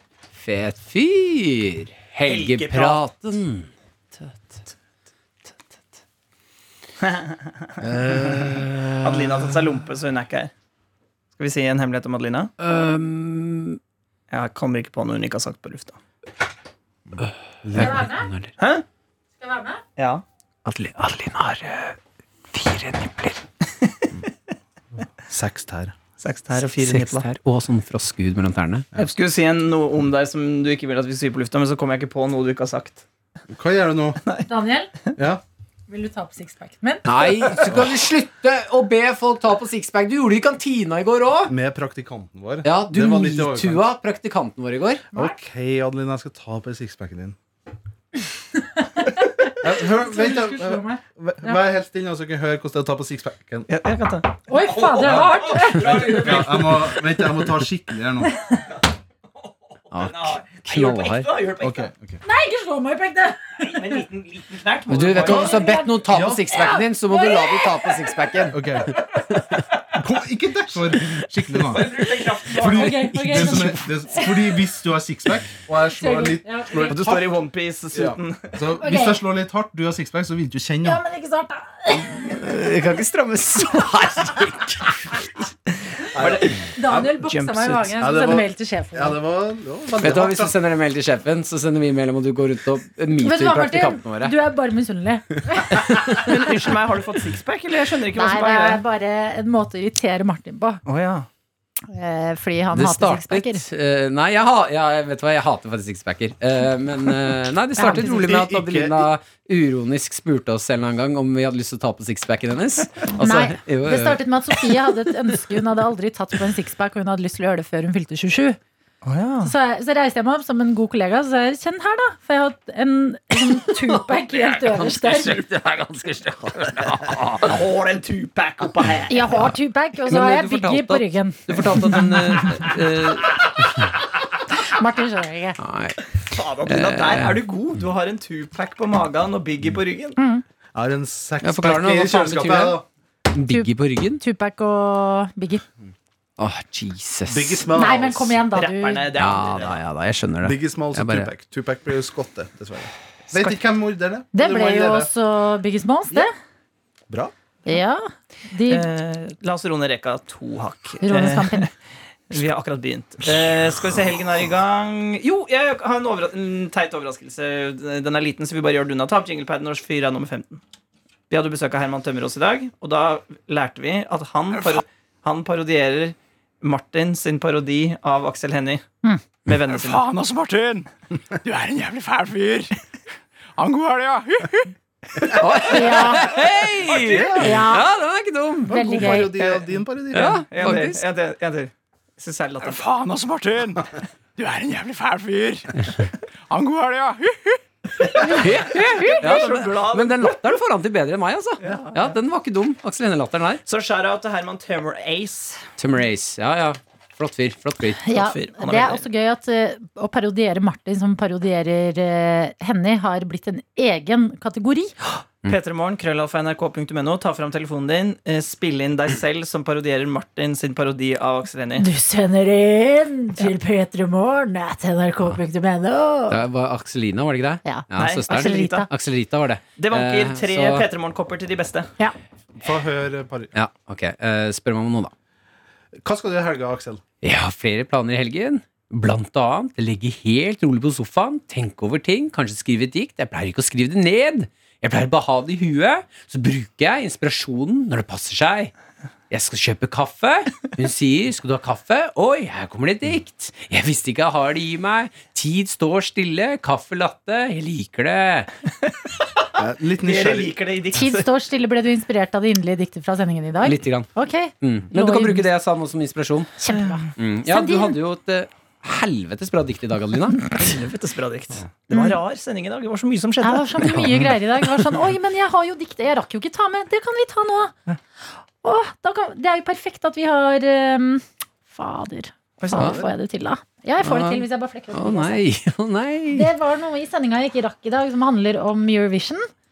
Fet fyr. Helgepraten. Adelina har tatt seg lompe, så hun er ikke her. Skal vi si en hemmelighet om Adelina? Um, Jeg kommer ikke på noe hun ikke har sagt på lufta. Adeline Hæ? Skal jeg være med? Ja. har eh, fire nipler. Seks tær. Seks tær og fire Seks nipler. tær Og sånn froskhud mellom tærne. Jeg skulle si en, noe om deg som du ikke vil at vi sier på lufta, men så kom jeg ikke på noe du ikke har sagt. Hva gjør du nå? Daniel, Ja. vil du ta opp sixpacken min? Nei, så kan du slutte å be folk ta på sixpack. Du gjorde det i kantina i går òg. Med praktikanten vår. Ja, du Det var litt i metoo-a praktikanten vår i går. Ok, Adeline, jeg skal ta på sixpacken din. Jeg- Hør, vent, Du skulle slå jeg- meg. v- vær helt stille, så dere hører hvordan det er å ta på sixpacken. Jeg, jeg kan ta. Oi, fader, det var hardt! Ja, jeg må, vent, jeg må ta skikkelig her nå. Ja, knallhard. Ok, ok. Nei, ikke slå meg på ekte! Men du vet du, hva, Hvis du har bedt noen ta på sixpacken din, så må du la dem ta på sixpacken. Ok. Kom, ikke derfor! Skikkelig nå. Fordi Fordi, Ok, ok. det som er, det, fordi hvis du har sixpack, og jeg slår litt Ja, ok. slår Og litt du hardt, står i onepiece-suiten. så Hvis jeg slår litt hardt, du har sixpack, så vil du kjenne ja, ja. men ikke så hardt, da. Det kan ikke strammes så hardt. Daniel boksa meg i Jumpsuit. magen. Jeg Ja, skal det var- sende mail til sjefen. Ja, det var, det var Vet veldig du hva, hardt. Hvis du da. sender en mail til sjefen, så sender vi mail om at du går rundt og Vet du hva, Martin? metoo-praktikantene våre. Du er bare misunnelig. Men unnskyld meg, har du fått sixpack, eller? Jeg skjønner ikke hva Nei, som det er er Altså, bare en måte å irritere Martin på. Å ja. Eh, Fordi han Det hater startet sixpacker. eh, Nei, jeg, ha, ja, jeg vet hva, jeg hater faktisk sixpacker. Eh, men eh, nei, det startet Jeg hater rolig med at sixpack. Adelina uronisk spurte oss en eller annen gang om vi hadde lyst til å ta på sixpacken hennes. Og så- Nei, jo, jo, Det jo. startet med at Sofie hadde et ønske. Hun hadde aldri tatt på en sixpack, og hun hadde lyst til å gjøre det før hun fylte 27. Å ja. Så, så reiste jeg meg opp som en god kollega og sa jeg, kjenn her, da. For jeg har hatt en, en sånn tupac helt øverst der. Jeg har en tupac oppå her. Jeg har tupac, og Men så har du jeg fortalte Biggie på at- ryggen. Du fortalte at hun eh, eh, Martin skjønner ikke. Nei. Faen, Adelina, der er du god. Du har en tupac på magen og Biggie på ryggen. Jeg har en Ja, forklar sexpack nå, i hva faen betyr kjøleskapet. jeg, det? da. Biggie på ryggen? Tupac og Biggie. Åh, Jesus. Biggie Smalls. Nei, men kom igjen, da, Rapperne, du. det er Ja andre. da, ja da, jeg skjønner det. Biggie Smalls Jeg og bare- Tupac. Tupac ble jo skotte, dessverre. Vet ikke hvem morderen er. Det men ble var en jo dere. også Biggie Smalls, det. Bra. Ja. De Eh, la oss roe ned reka to hakk. Eh, Råneskampen. vi har akkurat begynt. Eh, skal vi se, helgen er i gang. Jo, jeg har en, overra en teit overraskelse. Den er liten, så vi bare gjør det unna. Ta opp jinglepaden vår. Fyr er nummer 15. Vi hadde besøk av Herman Tømmerås i dag, og da lærte vi at han, paro han parodierer Martin sin parodi av Aksel Hennie med vennene sine. Faen altså, Martin! Du er en jævlig fæl fyr. Ha en god helg, ja. Ja, Hei! ja. Ja, den er ikke dum. Det var en Veldig god gøy. parodi av din parodi. Ja, En til, faktisk. en til, en til. Synes jeg er latter. Faen altså, Martin! Du er en jævlig fæl fyr. Ha en god helg, ja. Ja, så glad. men den latteren får han til bedre enn meg, altså. Ja, Den var ikke dum. Aksel Hennie-latteren der. Så shout-out til Herman Tømmer Ace. Tumrace. Ja, ja. Flott fyr. Flott fyr. Ja, Flott fyr. Han er det er veldig- også gøy at eh, å parodiere Martin som parodierer eh, Henny, har blitt en egen kategori. Mm. P3morgen, krøllalfa nrk.no. Ta fram telefonen din. eh, Spill inn deg selv som parodierer Martin sin parodi av Aksel Hennie. Du sender inn til p3morgen at nrk.no. Det var Akselina, var det ikke det? Ja. Ja, Nei, søsteren. Aksel Rita. Akselrita var det. Det vanker Eh, tre så- P3morgen-kopper til de beste. Ja. Få høre parodi. Ja, ok. Eh, spør meg om noe, da. Hva skal du i helga, Aksel? Jeg har flere planer i helgen. Blant annet ligge helt rolig på sofaen, tenke over ting, kanskje skrive et dikt. Jeg pleier ikke å skrive det ned. Jeg pleier bare å ha det i huet. Så bruker jeg inspirasjonen når det passer seg. Jeg skal kjøpe kaffe. Hun sier 'skal du ha kaffe'? Oi, her kommer det et dikt. Jeg visste ikke jeg har det i meg. Tid står stille. Kaffe latte. Jeg liker det. Eh, Litt Dere nysgjerrig. liker det i dikt. Tid står stille. Ble du inspirert av det inderlige diktet fra sendingen i dag? Lite grann. Ok, Mm. Men du kan bruke det jeg sa nå som inspirasjon. kjempebra. Mm. Ja, Send du inn. hadde jo et eh, helvetes bra dikt i dag, Adelina. Helvetes bra dikt. Det var en rar sending i dag. Det var så mye som Mm. Det skjedde. var så mye greier i dag. Det var sånn, Oi, men jeg har jo diktet. Jeg rakk jo ikke ta med. Det kan vi ta nå. Åh, da kan, det er jo perfekt at vi har ehm, Fader. Oi, Fader, sant. får jeg det til, da? Ja, jeg får det til hvis jeg bare flekker Å opp. nei, å nei. Det var noe i sendinga jeg ikke rakk i dag, som handler om Eurovision.